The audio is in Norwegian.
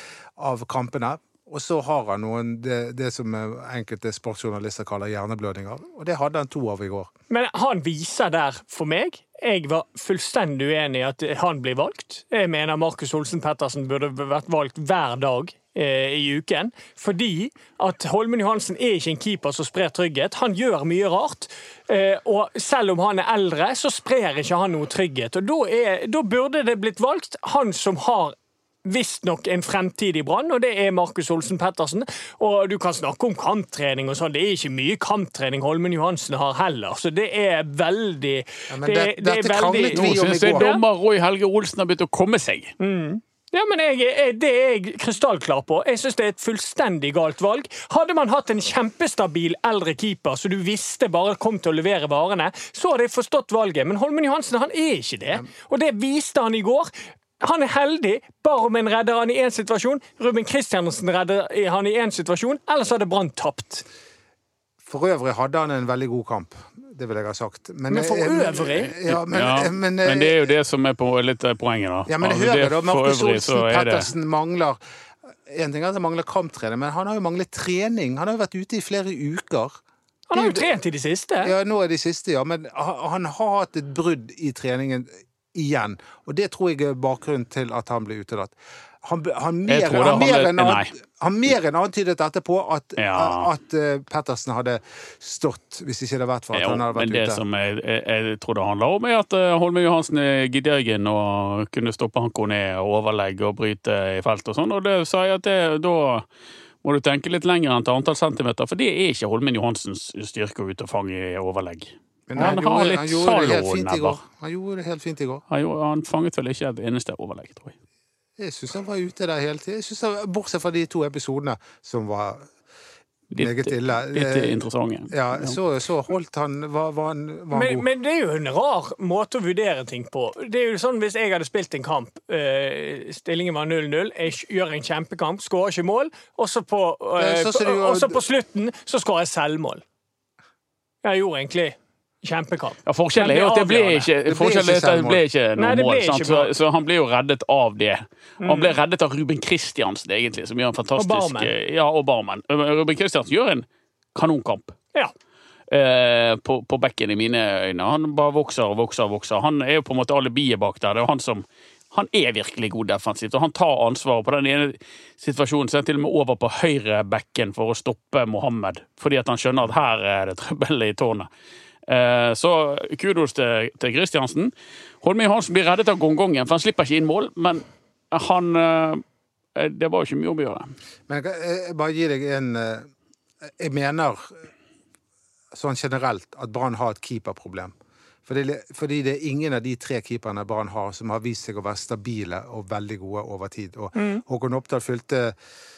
av kampene. Og så har han noen det, det som eh, enkelte sportsjournalister kaller hjerneblødninger. Og det hadde han to av i går. Men han viser der for meg Jeg var fullstendig uenig i at han blir valgt. Jeg mener Markus Olsen Pettersen burde vært valgt hver dag eh, i uken. Fordi at Holmen Johansen er ikke en keeper som sprer trygghet. Han gjør mye rart. Eh, og selv om han er eldre, så sprer ikke han noe trygghet. Og da, er, da burde det blitt valgt han som har visstnok en fremtid i Brann, og det er Markus Olsen Pettersen. Og du kan snakke om kamptrening og sånn, det er ikke mye kamptrening Holmen Johansen har heller, så det er veldig men det, det- det dette er veldig, kranglet Nå vi om syns i jeg går. dommer Roy Helge Olsen har begynt å komme seg. Ja, men jeg, jeg, Det er jeg krystallklar på. Jeg syns det er et fullstendig galt valg. Hadde man hatt en kjempestabil eldre keeper som du visste bare kom til å levere varene, så hadde jeg forstått valget. Men Holmen Johansen han er ikke det. Og det viste han i går. Han er heldig. Barmen redder han i én situasjon. Ruben Kristiansen redder han i én situasjon. Ellers hadde Brann tapt. For øvrig hadde han en veldig god kamp. Det vil jeg ha sagt. Men for eh, øvrig? Ja, men, Ja, eh, men eh, det er jo det som er på litt av poenget, da. Ja, men Altså, jeg hører det- da, for Markus øvrig så Olsen er det- Pettersen mangler En ting er at han mangler kamptrening, men han har jo manglet trening. Han har jo vært ute i flere uker. Han har jo trent i det siste. Ja, nå er de siste, ja, men han han har hatt et brudd i treningen igjen. Og det tror jeg er bakgrunnen til at han ble utelatt. Han, han mer, Jeg tror det han mer handler- enn an- nei. han mer enn antydet etterpå at, Ja. at eh, Pettersen hadde stått, hvis ikke det hadde vært for at Jo, han hadde men vært det ute. som jeg, jeg, jeg tror det handler om, er at eh, Holmen Johansen er gedigen og kunne stoppe Hanko ned og overlegge og bryte i felt og sånn, og det sa jeg at det, da må du tenke litt lenger enn til antall centimeter, for det er ikke Holmen Johansens styrke å ut og fange i overlegg. Men han har litt gjorde det helt fint i salonebber. går. Han gjorde det helt fint i går. Han, gjorde- han fanget vel ikke et eneste overlegg, tror jeg. Jeg syns han var ute der hele tiden. Jeg synes han, bortsett fra de to episodene som var Litt, Meget ille. Eh, litt interessante. Ja, så, så holdt han Var, var han, var han Men, god? men det er jo en rar måte å vurdere ting på. Det er jo sånn Hvis jeg hadde spilt en kamp, eh, stillingen var 0-0, jeg sk- gjør en kjempekamp, skårer ikke mål, og så på, eh, Ja, så ser på, du jo- og så på slutten så skårer jeg selvmål. Jeg gjorde egentlig Kjempekamp. Ja, forskjellen er jo at det ble avgjørende. ikke, ble forskjellen er ikke at det ble ikke noe Nei, det ble mål. ikke Mm. Sant? Så, mål. så han ble jo reddet av det. Han ble reddet av Ruben Kristiansen, egentlig, som gjør en fantastisk Og Barmen. Ja, og Barmen. Ruben Kristiansen gjør en kanonkamp Ja. eh, på, på bekken, i mine øyne. Han bare vokser og vokser og vokser. Han er jo på en måte alibiet bak der. Det er jo han som han er virkelig god defensivt, og han tar ansvaret. På den ene situasjonen så er han til og med over på høyrebekken for å stoppe Mohammed, fordi at han skjønner at her er det trøbbel i tårnet. Eh, Så kudos til, til Kristiansen. Holmøy Hansen blir reddet av gongongen, for han slipper ikke inn mål, men han eh, Det var jo ikke mye om å gjøre. Men jeg, kan- jeg bare gi deg en eh, Jeg mener sånn generelt at Brann har et keeperproblem. Fordi, fordi det er ingen av de tre keeperne Brann har, som har vist seg å være stabile og veldig gode over tid. Og Håkon Oppdal fylte